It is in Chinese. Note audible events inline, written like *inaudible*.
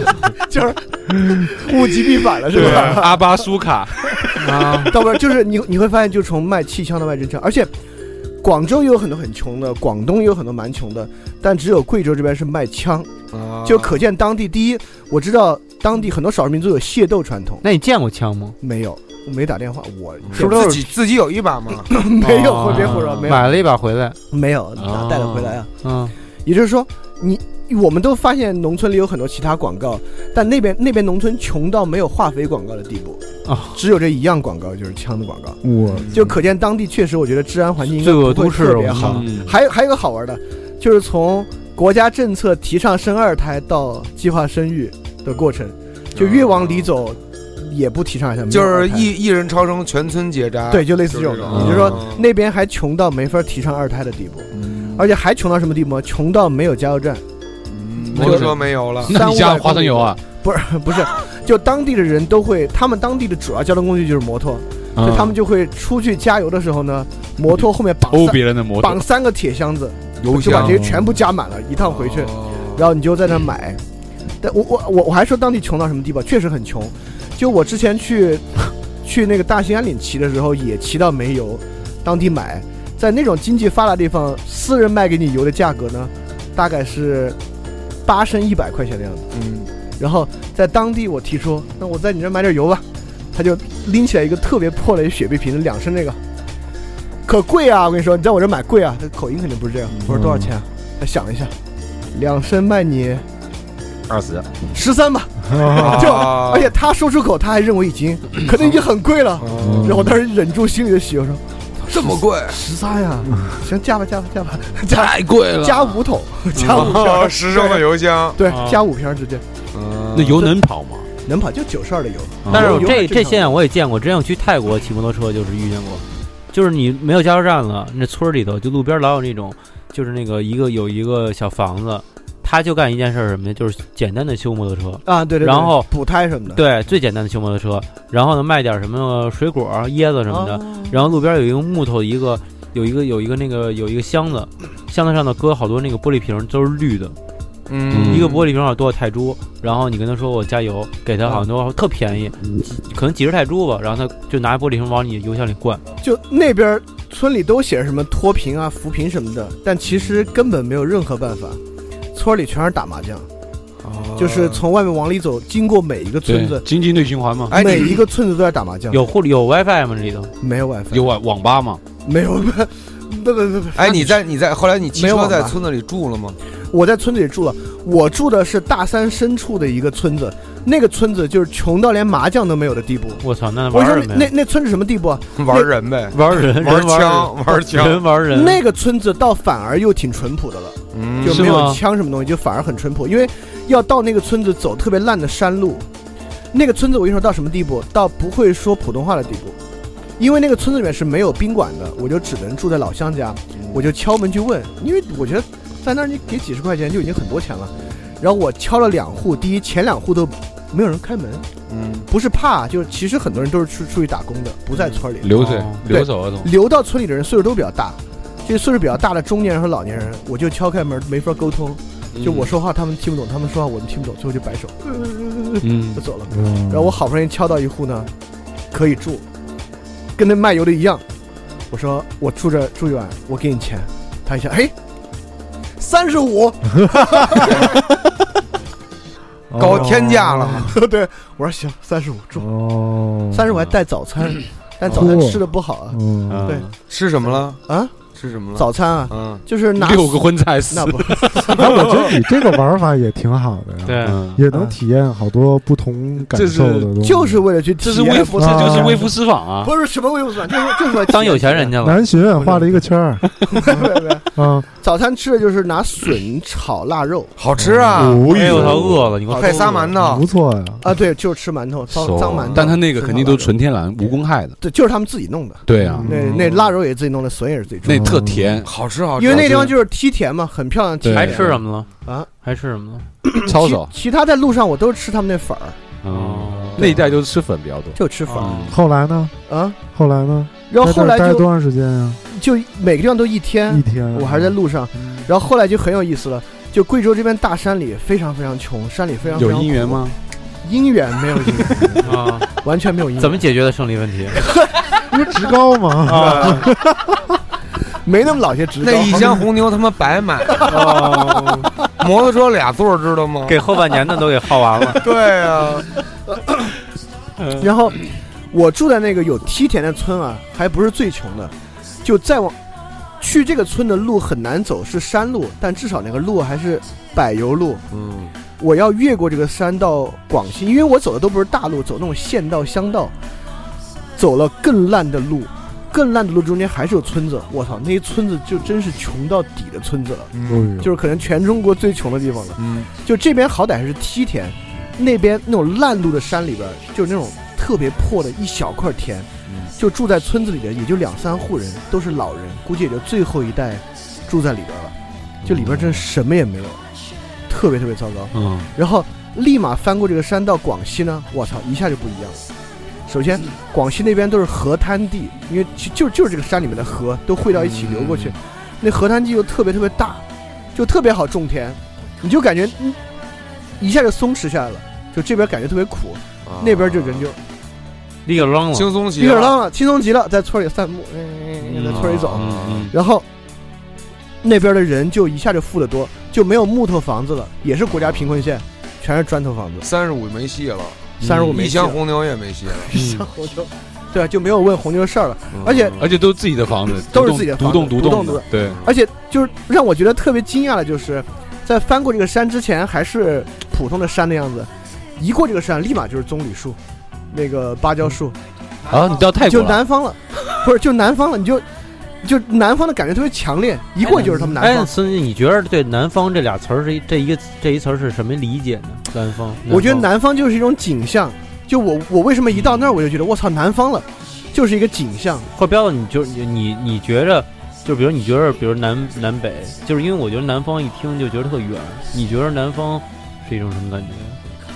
就是物极必反了，是对，吧？阿巴苏卡，啊 *laughs* 到不是，就是你你会发现，就从卖气枪到卖真枪，而且广州也有很多很穷的，广东也有很多蛮穷的，但只有贵州这边是卖枪，哦啊就可见当地第一，我知道当地很多少数民族有械斗传统， *laughs* 那你见过枪吗？没有，我没打电话，我是不是自己自己有一把吗？ *laughs* 没有，别胡啊说，没有，哦买了一把回来，没有，哦哪带了回来啊？嗯，也就是说，你我们都发现农村里有很多其他广告，但那边那边农村穷到没有化肥广告的地步哦只有这一样广告就是枪的广告，我就可见当地确实，我觉得治安环境应该罪恶不会都市特别我好靠。嗯，还有还有一个好玩的，就是从国家政策提倡生二胎到计划生育的过程，就越往里走，也不提倡一下，没有就是二胎一一人超生，全村结扎。对，，就类似就这种这的种，也就是说哦嗯那边还穷到没法提倡二胎的地步，嗯而且还穷到什么地步？穷到没有加油站， *laughs* 摩托车没油了，那你加花生油啊？不是不是，就当地的人都会，他们当地的主要交通工具就是摩托，嗯就他们就会出去加油的时候呢，摩托后面绑欧三别人的摩托绑，三个铁箱子，油就把箱这些全部加满了，一趟回去。哦然后你就在那买。但我我我我还说当地穷到什么地步，啊确实很穷。就我之前去去那个大兴安岭骑的时候，也骑到没油，当地买，在那种经济发达地方，私人卖给你油的价格呢，大概是八升一百块钱的样子。嗯然后在当地我提出，那我在你这儿买点油吧，他就拎起来一个特别破的一雪碧瓶子，两升那个，可贵啊！我跟你说，你在我这儿买贵啊，他口音肯定不是这样。我说多少钱、啊？他想了一下，两升卖你二十，十三吧，啊就啊而且他说出口，他还认为已经可能已经很贵了。哦然后我当时忍住心里的喜，我说这么 *laughs* 贵，十三呀，行，加吧加吧加吧，加太贵了，加五桶，加五瓶哦儿，十升的油箱，对啊，加五瓶儿直接那油能跑吗？能跑就九十二的油，但我是有很这正这常现象我也见过，之前我去泰国骑摩托车就是遇见过，就是你没有加油站了，那村儿里头就路边老有那种，就是那个一个有一个小房子，他就干一件事儿什么呢？就是简单的修摩托车。啊，对对对，然后补胎什么的，对，最简单的修摩托车，然后呢卖点什么水果、椰子什么的，啊然后路边有一个木头，一个有一个有一个那个有一个箱子，箱子上头搁好多那个玻璃瓶，都是绿的，嗯一个玻璃瓶好像多少泰铢，然后你跟他说我加油，给他好像多特便宜，可能几十泰铢吧，然后他就拿玻璃瓶往你油箱里灌，就那边儿村里都写着什么脱贫啊、扶贫什么的，但其实根本没有任何办法。村里全是打麻将，哦就是从外面往里走，经过每一个村对子，，经济内循环嘛，哎，每你一个村子都在打麻将，有护理有 WiFi 吗？这里头没有 WiFi？有网网吧嘛，没有？不不不不，哎，你在你在后来你骑没有车网吧在村子里住了吗？我在村子里住了，我住的是大山深处的一个村子，那个村子就是穷到连麻将都没有的地步。我操，那我玩跟儿你什说么那呀？那村子什么地步啊？玩人呗，玩儿人，人玩玩儿枪，玩人枪，人玩儿人，那个村子倒反而又挺淳朴的了。嗯就是没有吗枪什么东西，就反而很淳朴。因为要到那个村子走特别烂的山路，那个村子我跟你说到什么地步，到不会说普通话的地步。因为那个村子里面是没有宾馆的，我就只能住在老乡家，我就敲门去问，因为我觉得在那儿你给几十块钱就已经很多钱了。然后我敲了两户，第一前两户都没有人开门，嗯不是怕，就是其实很多人都是出出去打工的，不在村里。流水哦留守儿童，留到村里的人岁数都比较大，这岁数比较大的中年人和老年人，我就敲开门没法沟通，就我说话他们听不懂，他们说话我们听不懂，最后就摆手嗯就，走了。嗯，然后我好不容易敲到一户呢，可以住，跟那卖油的一样。我说我住这住一晚，我给你钱。他一下，哎，三十五， *laughs* 哦高天价了，对我说行，三十五住，哦，三十五还带早餐，嗯但早餐吃的不好啊嗯，对吃什么了？啊，吃什么了？早餐啊嗯，就是拿 *laughs* 哦六个荤菜丝那，不 *laughs* 反正我觉得你这个玩法也挺好的呀，对，嗯也能体验好多不同感受的东西，就是为了去体这验是微服，这啊就是微服私访啊！不是什么微服私访，就是就是为了体验当有 *laughs* 钱人。家了，南巡也画了一个圈儿没有没有啊，早餐吃的就是拿笋炒腊肉好吃啊，哦哎呦，我操，饿了，你给我配仨馒头不，错呀，啊，对，就是吃馒头，脏熟脏馒头，但他那个肯定都是吃腊肉，纯天然无公害的。对，就是他们自己弄的。对啊，那那腊肉也是自己弄的，笋也是自己那种，哦特甜，好吃好吃。因为那地方就是梯田嘛，很漂亮的梯对田。还吃什么了啊？还吃什么了？嗯抄手。其其他在路上我都是吃他们那粉儿，哦，嗯那一带都是吃粉比较多。嗯就吃粉哦儿后来呢？啊。后来呢？然后在这后儿来待了就多长时间呀？就每个地方都一一天，天啊，我还是在路上。然后后来就很有意思了，就贵州这边大山里非常非常穷，山里非常有姻缘？吗？非常苦姻缘没有姻 *laughs* 缘，啊，完全没有姻缘。 *laughs* 怎么解决的生理问题？不是职高吗？啊，没那么老些职高那？一箱红牛他妈白买了， *laughs* 摩托车俩座儿知道吗？给后半年的都给耗完了。对啊，然后我住在那个有梯田的村啊，还不是最穷的，就再往去这个村的路很难走，是山路，但至少那个路还是柏油路。嗯，我要越过这个山到广西，因为我走的都不是大路，走那种县道、乡道，走了更烂的路，更烂的路中间还是有村子。我操，那些村子就真是穷到底的村子了，嗯就是可能全中国最穷的地方了。嗯，就这边好歹还是梯田，那边那种烂路的山里边，就是那种特别破的一小块田，就住在村子里的也就两三户人，都是老人，估计也就最后一代住在里边了。就里边真什么也没有，特别特别糟糕。嗯，然后立马翻过这个山到广西呢，我操，一下就不一样了。首先，嗯广西那边都是河滩地，因为就就就是这个山里面的河都汇到一起流过嗯去，那河滩地又特别特别大，就特别好种田，你就感觉嗯一下就松弛下来了。就这边感觉特别苦，啊那边就人就 *laughs* 立个啊扔了。轻松些一个人浪了，轻松极了，在村里散步，嗯，在村里走，嗯然后那边的人就一下就富得多，就没有木头房子了，也是国家贫困县，全是砖头房子。三十五没戏了，嗯三十五一没戏箱了，红牛也没戏了，像红牛，对啊，就没有问红牛的事儿了。而且嗯嗯而且都是自己的房子，都是自己的独房栋子独独栋栋的。对，而且就是让我觉得特别惊讶的就是，在翻过这个山之前还是普通的山的样子，一过这个山立马就是棕榈树，那个芭蕉树，哦啊，你到哎泰国就了？南方了， *laughs* 不是就南方了，你就就南方的感觉特别强烈，一过就是他们南哎，方。孙子，你觉得对“南方”这俩词儿是这一个这一词儿是什么理解呢？南方，我觉得南南方就是一种景象，就我我为什么一到那儿我就觉得我操南方了，就是一个景象。方或彪子，你就你你你觉着，就比如你觉着，比如南南北，就是因为我觉得南方一听就觉得特远，你觉得南方是一种什么感觉？